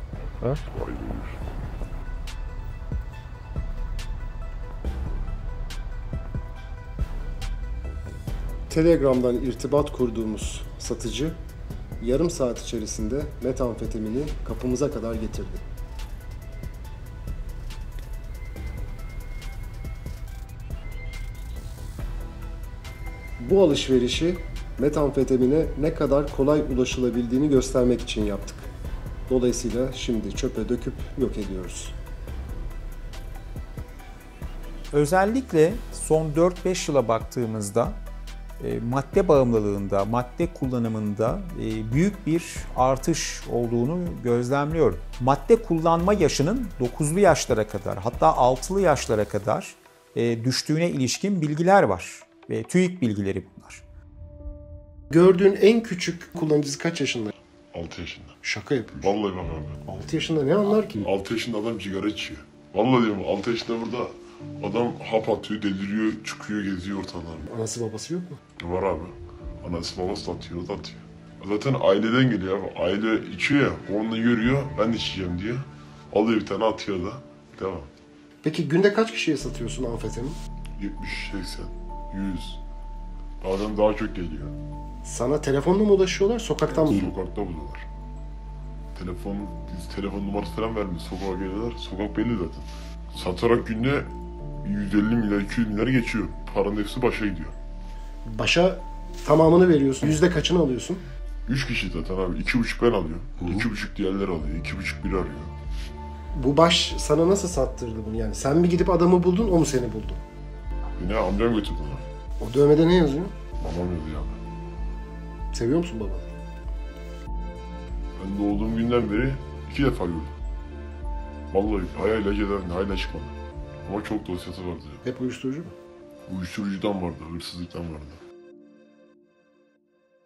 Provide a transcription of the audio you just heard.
Ha? Telegram'dan irtibat kurduğumuz satıcı yarım saat içerisinde metamfetamini kapımıza kadar getirdi. Bu alışverişi metamfetamine ne kadar kolay ulaşılabildiğini göstermek için yaptık. Dolayısıyla şimdi çöpe döküp yok ediyoruz. Özellikle son 4-5 yıla baktığımızda madde bağımlılığında, madde kullanımında e, büyük bir artış olduğunu gözlemliyorum. Madde kullanma yaşının 9'lu yaşlara kadar hatta 6'lı yaşlara kadar e, düştüğüne ilişkin bilgiler var. Ve TÜİK bilgileri bunlar. Gördüğün en küçük kullanıcısı kaç yaşında? 6 yaşında. Şaka yapıyor. Vallahi bak abi. 6 yaşında ne anlar ki? 6 yaşında adam sigara içiyor. Vallahi diyorum 6 yaşında burada adam hap atıyor, deliriyor, çıkıyor, geziyor ortalarda. Anası babası yok mu? Var abi. Anası babası da atıyor, o da atıyor. Zaten aileden geliyor abi. Aile içiyor ya, onu görüyor, ben içeceğim diye. Alıyor bir tane atıyor da. Devam. Peki günde kaç kişiye satıyorsun amfetamin? 70, 80, 100. Bazen daha çok geliyor. Sana telefonla mı ulaşıyorlar, sokaktan mı? Sokakta buluyorlar. Telefon, telefon numarası falan vermiyor. Sokağa geliyorlar. Sokak belli zaten. Satarak günde 150 milyar, 200 milyar geçiyor. Paranın hepsi başa gidiyor. Başa tamamını veriyorsun. Yüzde kaçını alıyorsun? Üç kişi zaten abi. iki buçuk ben alıyorum. İki buçuk diğerleri alıyor. iki buçuk biri arıyor. Bu baş sana nasıl sattırdı bunu yani? Sen mi gidip adamı buldun, o mu seni buldu? Yine amcam götürdü onu. O dövmede ne yazıyor? Babam dedi ya. Seviyor musun babanı? Ben doğduğum günden beri iki defa gördüm. Vallahi hayal gelen hala çıkmadı. Ama çok dosyası vardı. Hep uyuşturucu mu? Uyuşturucudan vardı, hırsızlıktan vardı.